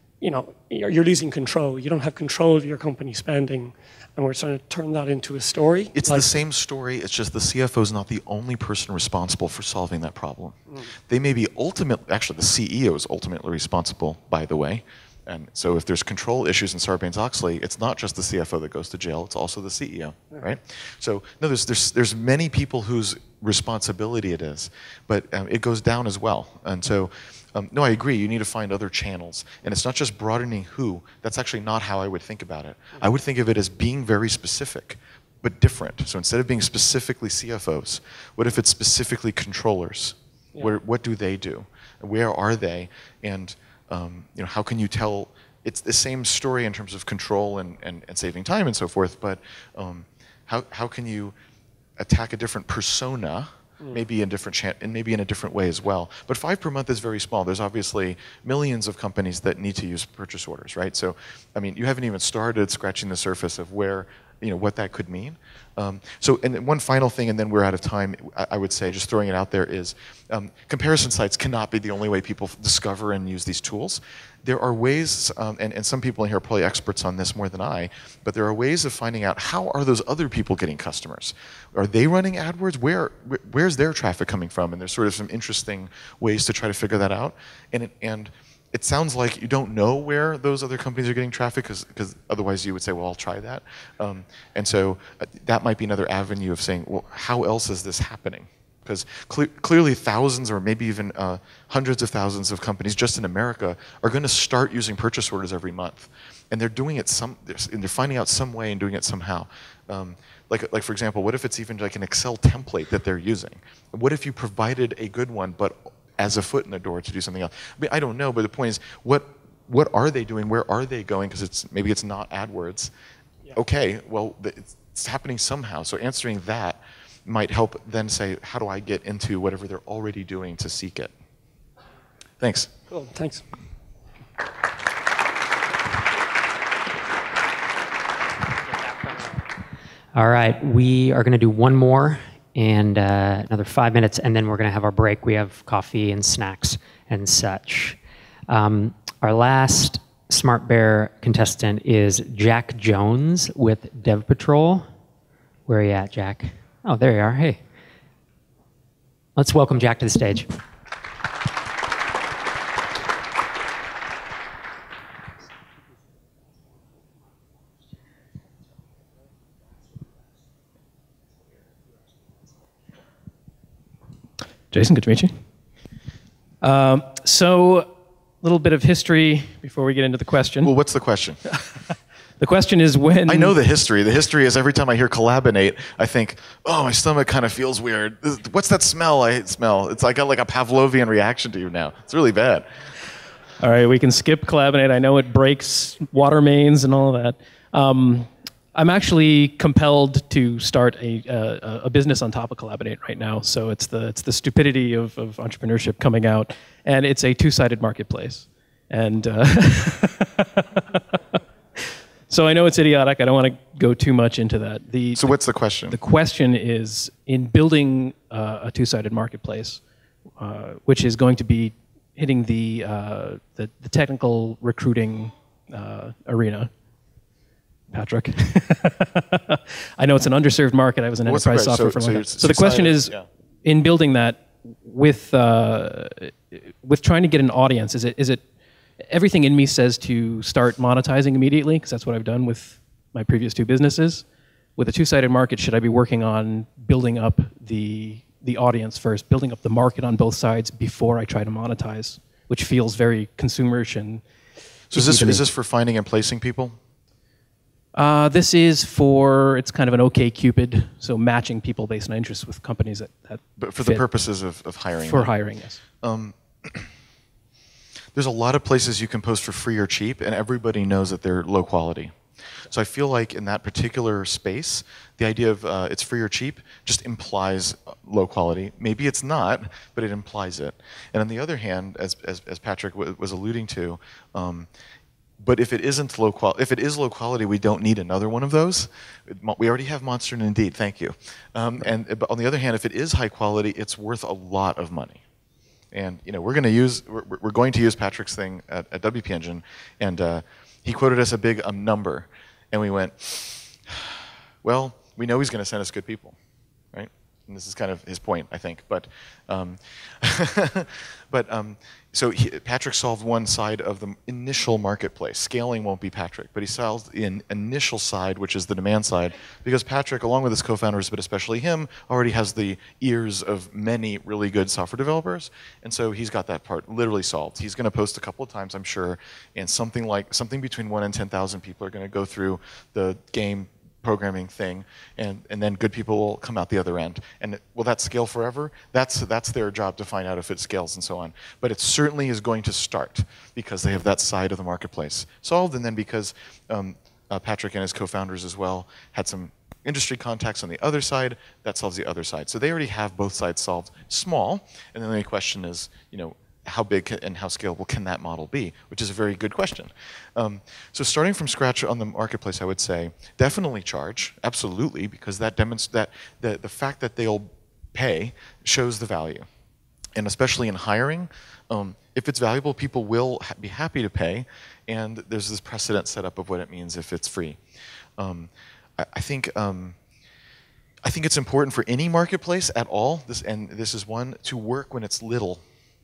you know, you're, you're losing control. You don't have control of your company spending, and we're trying to turn that into a story. It's like, the same story. It's just the CFO is not the only person responsible for solving that problem. They may be ultimately, actually, the CEO is ultimately responsible, by the way. And so if there's control issues in Sarbanes-Oxley, it's not just the CFO that goes to jail, it's also the CEO, right? So no, there's, there's, there's many people whose responsibility it is, but um, it goes down as well. And so, um, no, I agree, you need to find other channels. And it's not just broadening who, that's actually not how I would think about it. I would think of it as being very specific, but different. So instead of being specifically CFOs, what if it's specifically controllers? Where, what do they do? Where are they? And um, you know, how can you tell? It's the same story in terms of control and, and, and saving time and so forth, but um, how, how can you attack a different persona, maybe in different and maybe in a different way as well. But five per month is very small. There's obviously millions of companies that need to use purchase orders, right? So, I mean, you haven't even started scratching the surface of where you know what that could mean. Um, so, and one final thing, and then we're out of time. I, I would say, just throwing it out there, is um, comparison sites cannot be the only way people discover and use these tools. There are ways, um, and, and some people in here are probably experts on this more than I, but there are ways of finding out how are those other people getting customers? Are they running AdWords? Where, where where's their traffic coming from? And there's sort of some interesting ways to try to figure that out. And it, and it sounds like you don't know where those other companies are getting traffic because otherwise you would say, well, I'll try that. Um, and so uh, that might be another avenue of saying, well, how else is this happening? Because cle- clearly thousands or maybe even uh, hundreds of thousands of companies just in America are going to start using purchase orders every month. And they're doing it some, and they're finding out some way and doing it somehow. Um, like, like for example, what if it's even like an Excel template that they're using? What if you provided a good one, but as a foot in the door to do something else. I mean, I don't know, but the point is, what what are they doing? Where are they going? Because it's maybe it's not AdWords. Okay, well, it's happening somehow. So answering that might help then say, how do I get into whatever they're already doing to seek it? Thanks. Cool, thanks. All right, we are going to do one more and uh, another five minutes, and then we're going to have our break. We have coffee and snacks and such. Um, our last Smart Bear contestant is Jack Jones with Dev Patrol. Where are you at, Jack? Oh, there you are. Hey. Let's welcome Jack to the stage. Jason, good to meet you. Um, so, a little bit of history before we get into the question. Well, what's the question? the question is when. I know the history. The history is every time I hear collabinate, I think, oh, my stomach kind of feels weird. What's that smell I smell? It's like a, like a Pavlovian reaction to you now. It's really bad. All right, we can skip collabinate. I know it breaks water mains and all of that. Um, I'm actually compelled to start a, a, a, business on top of Collabinate right now. So it's the, it's the stupidity of, of entrepreneurship coming out, and it's a two sided marketplace. And uh, so I know it's idiotic. I don't want to go too much into that. The, so, what's the question? The question is in building uh, a two sided marketplace, uh, which is going to be hitting the, uh, the, the, technical recruiting uh, arena Patrick. I know it's an underserved market. I was an What's enterprise software so, for a long time. So, so the question is, yeah. in building that, with uh, with trying to get an audience, is it is it everything in me says to start monetizing immediately because that's what I've done with my previous two businesses. With a two-sided market, should I be working on building up the the audience first, building up the market on both sides before I try to monetize, which feels very consumerish and. So is this is this for finding and placing people? Uh, this is for it's kind of an OK Cupid, so matching people based on interests with companies that. that but for the purposes of, of hiring. For hiring, yes. Um, there's a lot of places you can post for free or cheap, and everybody knows that they're low quality. So I feel like in that particular space, the idea of uh, it's free or cheap just implies uh, low quality. Maybe it's not, but it implies it. And on the other hand, as, as, as Patrick was alluding to, um, but if it isn't low quality, if it is low quality, we don't need another one of those. We already have Monster and Indeed, thank you. Um, and on the other hand, if it is high quality, it's worth a lot of money. And you know, we're going to use we're, we're, going to use Patrick's thing at, at WP Engine, and uh, he quoted us a big um, number, and we went, well, we know he's going to send us good people? And this is kind of his point, I think. But, um, but um, so he, Patrick solved one side of the initial marketplace. Scaling won't be Patrick, but he solved the initial side, which is the demand side, because Patrick, along with his co-founders, but especially him, already has the ears of many really good software developers, and so he's got that part literally solved. He's going to post a couple of times, I'm sure, and something like something between one and ten thousand people are going to go through the game programming thing, and, and then good people will come out the other end. And will that scale forever? That's, that's their job to find out if it scales and so on. But it certainly is going to start because they have that side of the marketplace solved, and then because um, uh, Patrick and his co-founders as well had some industry contacts on the other side, that solves the other side. So they already have both sides solved, small, and then the question is, you know, how big and how scalable can that model be? Which is a very good question. Um, so starting from scratch on the marketplace, I would say definitely charge, absolutely, because that demonstrates that the, the fact that they'll pay shows the value. And especially in hiring, um, if it's valuable, people will ha be happy to pay, and there's this precedent set up of what it means if it's free. Um, I, I, think um, I think it's important for any marketplace at all, this, and this is one, to work when it's little